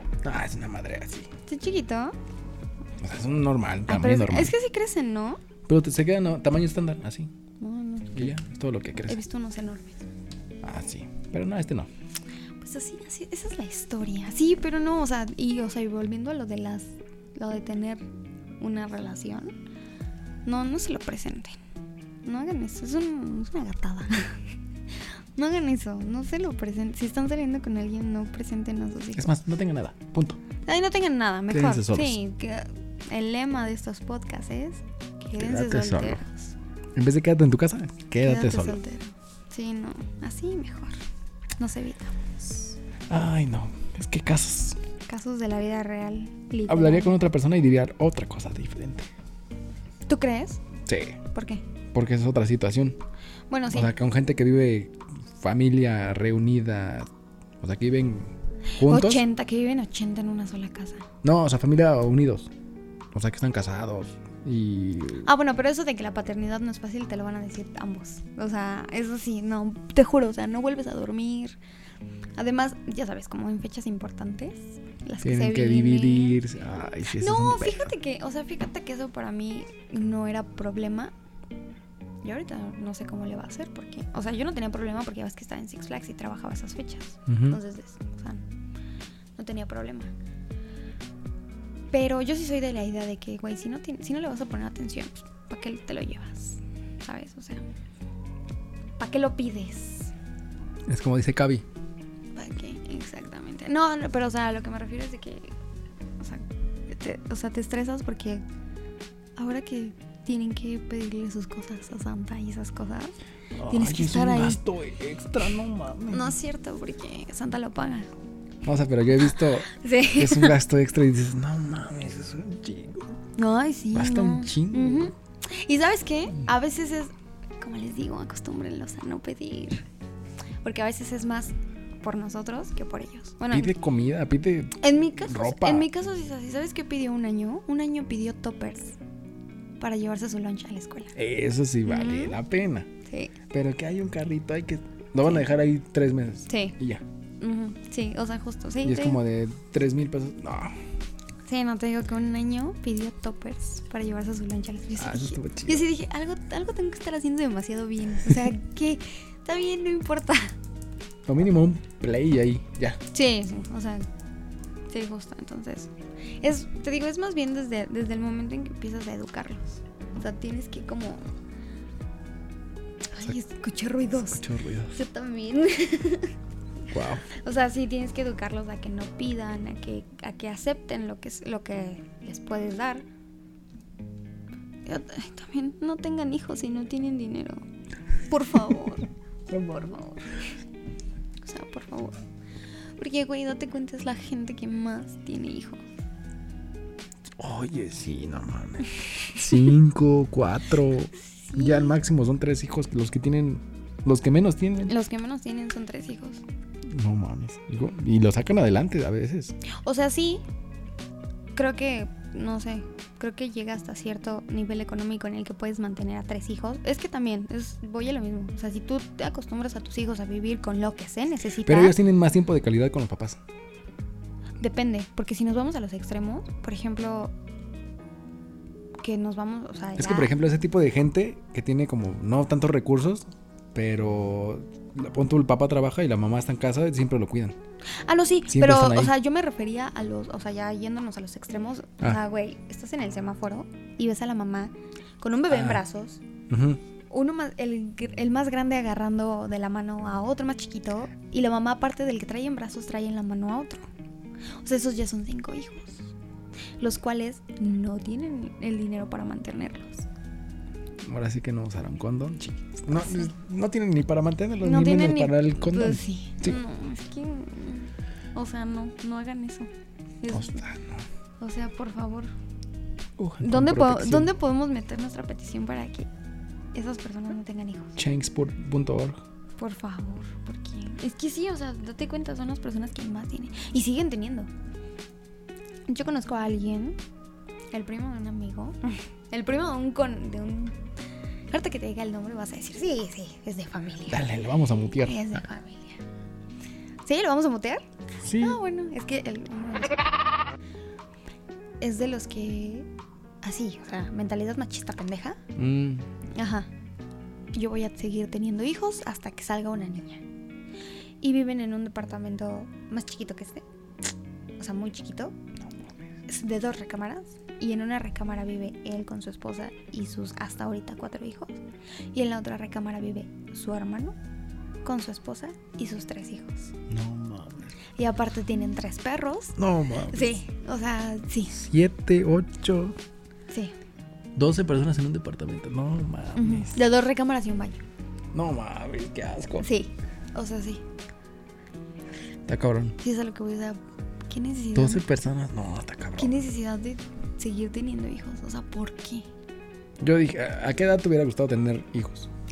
ah, es una madre así. ¿Está chiquito? O sea, es un normal, Ah, tamaño pero es- normal. es que sí crecen, ¿no? Pero te- se queda no, tamaño estándar, así. No, no. Y ya, es todo lo que He crece. visto unos enormes. Ah, sí. Pero no, este no. Pues así, así, esa es la historia. Sí, pero no, o sea, y o sea, y volviendo a lo de las lo de tener una relación. No, no se lo presenten. No hagan eso, es, un- es una gatada. no hagan eso, no se lo presenten. Si están saliendo con alguien, no presenten a sus hijos. Es más, no tenga nada. Punto. Ahí no tengan nada, mejor. Quédense solos. Sí, que- el lema de estos podcasts es quédense Quédate solo. solteros. En vez de quédate en tu casa, quédate, solo. soltero. Sí, no, así mejor. No se evita. Ay, no. Es que casas. Casos de la vida real. literal. Hablaría con otra persona y diría otra cosa diferente. ¿Tú crees? Sí. ¿Por qué? Porque es otra situación. Bueno, sí. O sea, con gente que vive familia reunida. O sea, que viven juntos. 80, que viven 80 en una sola casa. No, o sea, familia unidos. O sea, que están casados. Y. Ah, bueno, pero eso de que la paternidad no es fácil te lo van a decir ambos. O sea, eso sí, no, te juro, o sea, no vuelves a dormir. Además, ya sabes, como en fechas importantes, las Tienen que que se vienen. dividirse. Ay, sí, eso es No, un pedo. fíjate que, o sea, fíjate que eso para mí no era problema. Y ahorita no sé cómo le va a hacer porque, o sea, yo no tenía problema porque ya ves que estaba en Six Flags y trabajaba esas fechas. Ujú. Entonces, des- o sea, no tenía problema. Pero yo sí soy de la idea de que, güey, si no, tien- si no le vas a poner atención, ¿para qué te lo llevas? ¿Sabes? O sea, ¿para qué lo pides? Es como dice Cavi. ¿Para qué? Exactamente. No, no, pero o sea, lo que me refiero es de que, o sea, te, o sea, te estresas porque ahora que tienen que pedirle sus cosas a Santa y esas cosas, Tienes que Ay, es estar un ahí. gasto extra, no mames. no es cierto porque Santa lo paga. O sea, pero yo he visto que Sí. es un gasto extra y dices, no mames, es un chingo. Ay, sí. Basta no. un chingo. Ujú. Y sabes qué? A veces es, como les digo, acostúmbrenlos a no pedir. Porque a veces es más por nosotros que por ellos. Bueno, Pide comida, pide. En mi caso, Ropa. en mi caso sí es así. ¿Sabes qué pidió un año? Un año pidió toppers para llevarse su lunch a la escuela. Eso sí vale Ujú. la pena. Sí, Pero que hay un carrito, hay que. Lo van a dejar ahí tres meses. sí, Y ya. ujú, sí, o sea, justo, sí. Y es te como digo. de tres mil pesos. No, ah, Sí, no te digo que un año pidió toppers para llevarse su lunch a la escuela. Yo sí Ah, eso dije, estuvo yo chido. sí dije, algo, algo tengo que estar haciendo demasiado bien. O sea, que está bien, no importa. Lo mínimo un play ahí, ya. Sí, sí, o sea, sí, justo. Entonces, es, te digo, es más bien desde, desde el momento en que empiezas a educarlos. O sea, tienes que como... Ay, escuché ruidos. Escucho ruidos. Yo también. Wow. O sea, sí tienes que educarlos a que no pidan, a que, a que acepten lo que, es- lo que les puedes dar. Yo t- ay, también no tengan hijos si no tienen dinero. Por favor. por favor. O sea, por favor. Porque, güey, no te cuentes la gente que más tiene hijos. Oye, sí, no mames. Cinco, cuatro. Ya al máximo son tres hijos los que tienen. Los que menos tienen. Los que menos tienen son tres hijos. No mames. Digo, Y lo sacan adelante a veces. O sea, sí, creo que no sé, creo que llega hasta cierto nivel económico en el que puedes mantener a tres hijos. Es que también, es, voy a lo mismo. O sea, si tú te acostumbras a tus hijos a vivir con lo que se necesita, Pero ellos tienen más tiempo de calidad con los papás. depende. Porque si nos vamos a los extremos, por ejemplo, que nos vamos, o sea, Es que, ya- por ejemplo, ese tipo de gente que tiene como no tantos recursos, pero la- pon tú, el papá trabaja y la mamá está en casa, siempre lo cuidan. Ah, no, sí, Siempre pero, están ahí. o sea, yo me refería a los, o sea, ya yéndonos a los extremos, Ah. o sea, güey, estás en el semáforo y ves a la mamá con un bebé en Ah. brazos, Ujú. uno más, el, gr- el más grande agarrando de la mano a otro más chiquito, y la mamá, aparte del que trae en brazos, trae en la mano a otro. O sea, esos ya son cinco hijos, los cuales no tienen el dinero para mantenerlos. Ahora sí que no usarán condón, chiquitos. No, no tienen ni para mantenerlos, no ni menos tienen ni- para el condón. Pues sí. Sí. No, es que, o sea, no, no hagan eso. Es- O sea, no. o sea, por favor. Cojan con ¿Dónde, po- protección. ¿Dónde podemos meter nuestra petición para que esas personas no tengan hijos? Changsport.org. Por favor, porque es que sí, o sea, date cuenta, son las personas que más tienen y siguen teniendo. Yo conozco a alguien, el primo de un amigo, el primo de un con de un ahorita que te diga el nombre vas a decir, sí, sí, es de familia. Dale, lo vamos a mutear. Ah, Es de familia. ¿Sí? ¿Lo vamos a mutear? Sí. Ah, bueno, es que el- uno de los- es de los que así, o sea, mentalidad machista pendeja. Mm, Ajá. Yo voy a seguir teniendo hijos hasta que salga una niña. Y viven en un departamento más chiquito que este. O sea, muy chiquito. Es de dos recámaras. Y en una recámara vive él con su esposa y sus hasta ahorita cuatro hijos. Y en la otra recámara vive su hermano con su esposa y sus tres hijos. no mames. Y aparte tienen tres perros. No mames. Sí, o sea, sí, 7, 8, sí. 12 personas en un departamento. No mames. Ujú. De dos recámaras y un baño. No mames, qué asco. Sí, o sea, sí. Está cabrón. Sí, es a lo que voy a decir. ¿Qué necesidad? 12 personas. No, está cabrón. ¿Qué necesidad de seguir teniendo hijos? O sea, ¿por qué? Yo dije, ¿a a qué edad te hubiera gustado tener hijos?